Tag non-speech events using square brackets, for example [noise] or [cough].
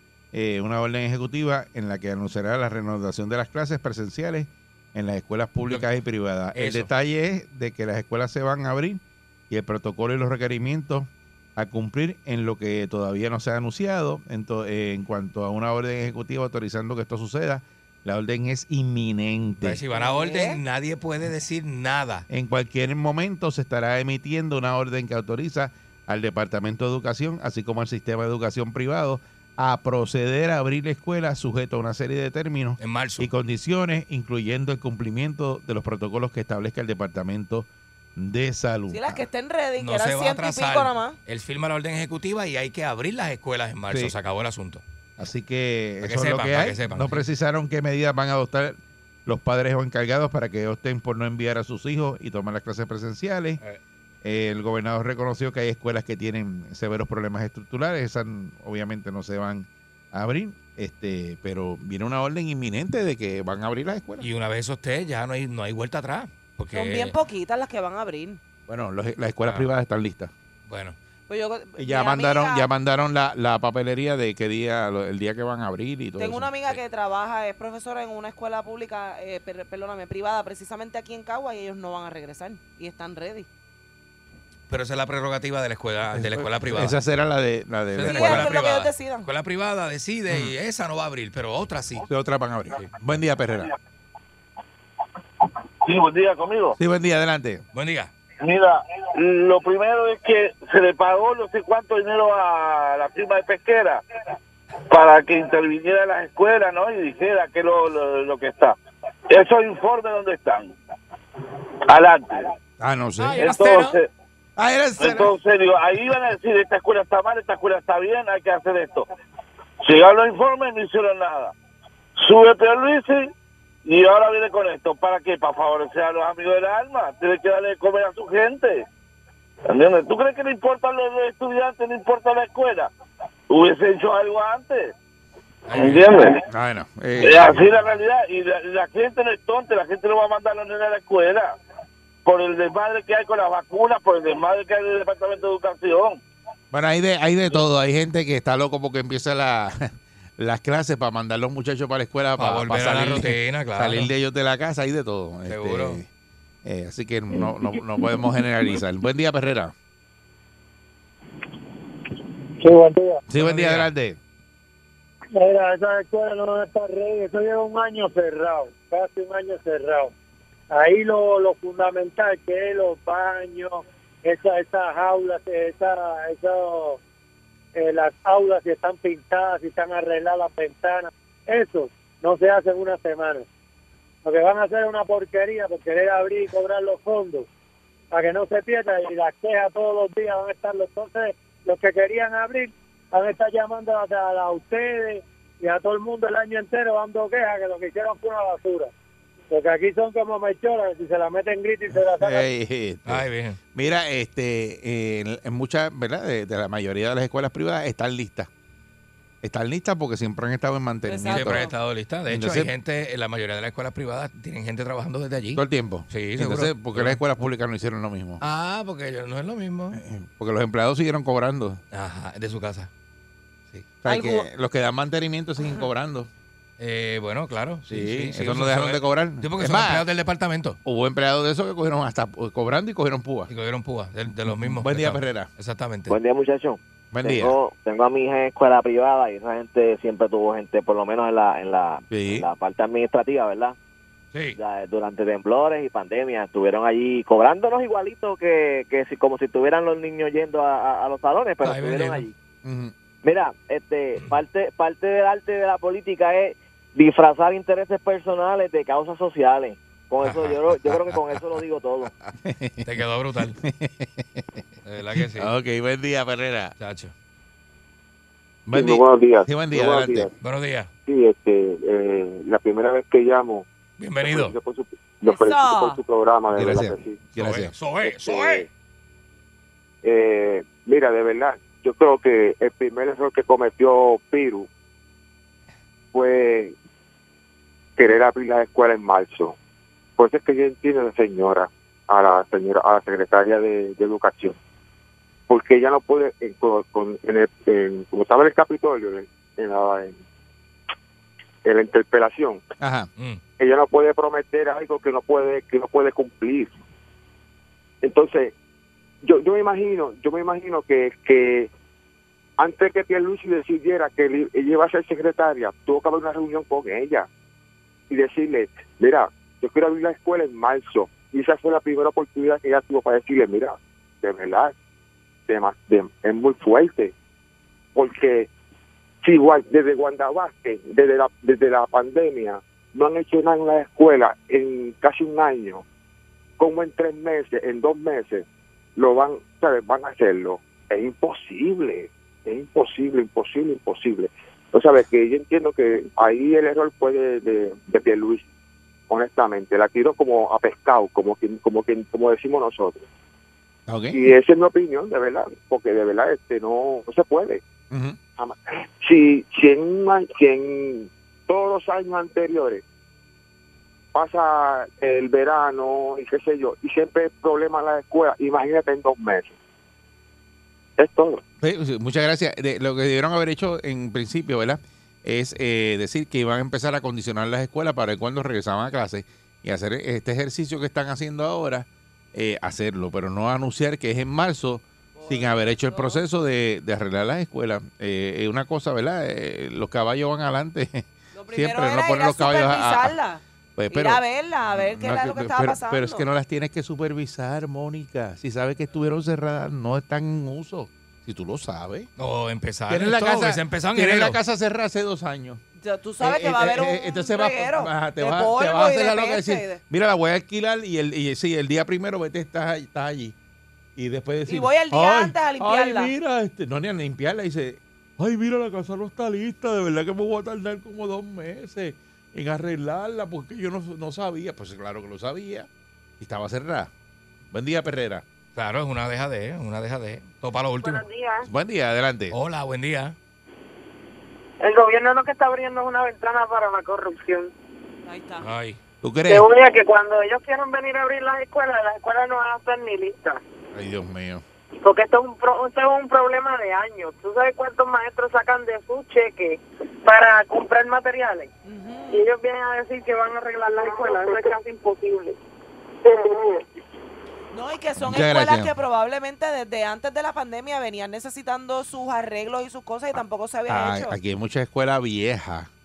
eh, una orden ejecutiva en la que anunciará la renovación de las clases presenciales en las escuelas públicas y privadas. El Eso. detalle es de que las escuelas se van a abrir y el protocolo y los requerimientos a cumplir en lo que todavía no se ha anunciado. Ento- eh, en cuanto a una orden ejecutiva autorizando que esto suceda, la orden es inminente. Pues, si van a ¿Qué? orden, nadie puede decir nada. En cualquier momento se estará emitiendo una orden que autoriza al Departamento de Educación, así como al sistema de educación privado, a proceder a abrir la escuela sujeto a una serie de términos En marzo. y condiciones, incluyendo el cumplimiento de los protocolos que establezca el Departamento de Salud. Si las que estén ready, que No se va eran a ciento y atrasar. pico nada más. Él firma la orden ejecutiva y hay que abrir las escuelas en marzo. Sí. Se acabó el asunto. Así que Para que eso es lo sepan, que para hay. que sepan, no sí. precisaron qué medidas van a adoptar los padres o encargados para que opten por no enviar a sus hijos y tomar las clases presenciales. Eh. Eh, El gobernador reconoció que hay escuelas que tienen severos problemas estructurales, esas n- obviamente no se van a abrir, este, pero viene una orden inminente de que van a abrir las escuelas. Y una vez eso esté, ya no hay, no hay vuelta atrás. Porque, Son bien poquitas las que van a abrir. Bueno, los- las escuelas Ah. privadas están listas. Bueno, Pues yo, Y ya mi mandaron, amiga- ya mandaron la, la papelería de qué día, lo- el día que van a abrir y todo. Tengo eso. una amiga que trabaja, es profesora en una escuela pública, eh, per- perdóname, privada, precisamente aquí en Cagua, y ellos no van a regresar y están ready. pero esa es la prerrogativa de la escuela, de la escuela privada. Esa será la de la de Esa la es Sí, la escuela. eso es lo que ellos privada. decidan. escuela privada decide y esa no va a abrir, pero otra sí. De otra van a abrir. Buen día, Perrera. Sí, buen día conmigo. Sí, buen día, adelante. Buen día. Mira, lo primero es que se le pagó no sé cuánto dinero a la firma de pesquera para que interviniera en las escuelas, ¿no? Y dijera que lo, lo, lo que está. Esos informes, ¿dónde están? Adelante. Ah, no sé. Ay, era Entonces, Ah, era cero. entonces digo, ahí van a decir, esta escuela está mal, esta escuela está bien, hay que hacer esto. Llegaron los informes, no hicieron nada. Sube Pedro Luis y ahora viene con esto. ¿Para qué? Para favorecer a los amigos del alma. Tiene que darle de comer a su gente. ¿Entiendes? ¿Tú crees que le importa a los estudiantes, no importa la escuela? Hubiese hecho algo antes. ¿Entiendes? Ah, no. Eh, Eh, así es la realidad. Y la, la gente no es tonta, la gente no va a mandar a los nenes a la escuela por el desmadre que hay con las vacunas, por el desmadre que hay en el Departamento de Educación. bueno, hay de, hay de todo. Hay gente que está loco porque empieza la, [laughs] las clases para mandar los muchachos para la escuela, Para para, volver para a la salir, rutina, claro. salir de ellos de la casa. Hay de todo. Este, Seguro. eh, así que no, no, no podemos generalizar. Buen día, Perrera. Sí, buen día. Sí, buen Buen día, día. adelante. Mira, esa escuela no está rey, eso lleva un año cerrado, casi un año cerrado. Ahí lo, lo fundamental que es los baños, esa- esas aulas, esa, eso, eh, las aulas si están pintadas, si están arregladas las ventanas, eso no se hace en una semana. Lo que van a hacer es una porquería por querer abrir y cobrar los fondos para que no se pierda y las quejas todos los días van a estar los entonces los que querían abrir van a estar llamando a, a- a ustedes y a todo el mundo el año entero dando quejas que lo que hicieron fue una basura. Porque aquí son como mechoras, si se la meten grita y se la [laughs] sacan. Ey, este, Ay, bien. mira, este, en, en muchas, ¿verdad? De, de la mayoría de las escuelas privadas están listas. Están listas porque siempre han estado en mantenimiento. Exacto. Siempre han estado listas. De hecho, Entonces- hay gente, en la mayoría de las escuelas privadas tienen gente trabajando desde allí. Todo el tiempo. Sí, Entonces, seguro. ¿por qué las escuelas públicas no hicieron lo mismo? Ah, porque ellos- no es lo mismo. Eh, Porque los empleados siguieron cobrando. Ajá, de su casa. Sí. O sea, Algo- que los que dan mantenimiento siguen cobrando. Eh, bueno, claro. Sí, eso no dejaron son- de cobrar. Sí, porque Es son más, empleados del departamento. Hubo empleados de esos que cogieron hasta eh, cobrando y cogieron púa. Y cogieron púa, de, de los mismos. Buen que día, estaban. Perrera. Exactamente. Buen día, muchachos. Buen día. [laughs] Tengo, tengo a mi hija en escuela privada y esa gente siempre tuvo gente, por lo menos en la, en la, Sí. en la parte administrativa, ¿verdad? Sí. Ya, eh, durante temblores y pandemia estuvieron allí cobrándonos igualito que, que si, como si estuvieran los niños yendo a, a- a los salones, pero Ay, estuvieron bendito. allí. Ujú. Mira, este, parte, parte del arte de la política es disfrazar intereses personales de causas sociales. Con eso yo, lo- yo creo que con eso lo digo todo. Te quedó brutal. De verdad que sí. Ok, buen día, Perrera. Chacho. Buen Sí, muy día. buenos días. Sí, buen Muy día, buenos adelante. días. Buenos días. Sí, este, eh, la primera vez que llamo. Bienvenido. Los felicito por su, los felicito por su programa, de Gracias. verdad que sí. Gracias. Soe, soe, Este, soe. eh, mira, de verdad, yo creo que el primer error que cometió Piru fue querer abrir la escuela en marzo. Por eso es que yo entiendo a la señora, a la señora, a la secretaria de, de educación, porque ella no puede, en, con- con- en el- en- como estaba en el Capitolio, en, en la, en- en la interpelación, Ajá. Mm. ella no puede prometer algo que no puede que no puede cumplir entonces yo, yo me imagino yo me imagino que, que antes que Pierluisi decidiera que él i- ella iba a ser secretaria tuvo que haber una reunión con ella y decirle mira yo quiero abrir la escuela en marzo y esa fue la primera oportunidad que ella tuvo para decirle mira de verdad de ma- de- es muy fuerte porque si Gua- desde Wanda Vázquez, desde la, desde la pandemia no han hecho nada en la escuela en casi un año, como en tres meses, en dos meses, lo van, ¿sabes? van a hacerlo. Es imposible, es imposible, imposible, imposible. Tú sabes que yo entiendo que ahí el error fue de, de, de Pierluisi, honestamente. La tiró como a pescado, como quien, como quien, como decimos nosotros. Ah, Ok. Y esa es mi opinión, de verdad, porque de verdad este no, no se puede Ujú. si, si, en, una- si en todos los años anteriores pasa el verano y qué sé yo, y siempre hay problemas en la escuela, imagínate en dos meses. Es todo. Sí, sí, muchas gracias. De- lo que debieron haber hecho en principio, ¿verdad? Es eh, decir que iban a empezar a condicionar las escuelas para cuando regresaban a clase y hacer este ejercicio que están haciendo ahora, eh, hacerlo, pero no anunciar que es en marzo sin haber hecho el proceso de, de arreglar las escuelas. Eh, es una cosa, ¿verdad? Eh, los caballos van adelante. [laughs] Lo Siempre, primero era no ir poner a los caballos a- a- supervisarla, Pues, ir a verla, a ver qué no, era que- lo que estaba pero- pasando. Pero es que no las tienes que supervisar, Mónica. Si sabes que estuvieron cerradas, no están en uso. Si tú lo sabes. No, empezaron. Tienes la todo, casa, se empezaron en tienes la enero. casa cerrada hace dos años. Ya tú sabes Eh, que va a eh, haber un eh, entonces vas- reguero ajá, te de vas, polvo te vas a y de hacer algo que peste y decir, de- mira, la voy a alquilar y el, y, sí, el día primero vete, estás, ahí- estás allí. Y después decir, Y voy el día "Ay, antes a limpiarla". Ay, mira, este, no, ni a limpiarla. Dice, ay, mira, la casa no está lista, de verdad que me voy a tardar como dos meses en arreglarla porque yo no, no sabía. Pues claro que lo sabía. Y estaba cerrada. Buen día, Perrera. Claro, es una deja de, una deja de. Todo para lo último. Buenos días. Buen día, adelante. Hola, buen día. El gobierno lo que está abriendo es una ventana para la corrupción. Ahí está. Ay, ¿Tú crees? Se une a que cuando ellos quieran venir a abrir las escuelas, las escuelas no van a estar ni listas. Ay, Dios mío. Porque esto es, un pro- esto es un problema de años. ¿Tú sabes cuántos maestros sacan de su cheque para comprar materiales? Y ellos vienen a decir que van a arreglar las escuelas. Eso es casi imposible. No, y que son Muchas escuelas gracias. que probablemente desde antes de la pandemia venían necesitando sus arreglos y sus cosas y tampoco se habían Ay, hecho. Ah, aquí hay muchas escuelas viejas.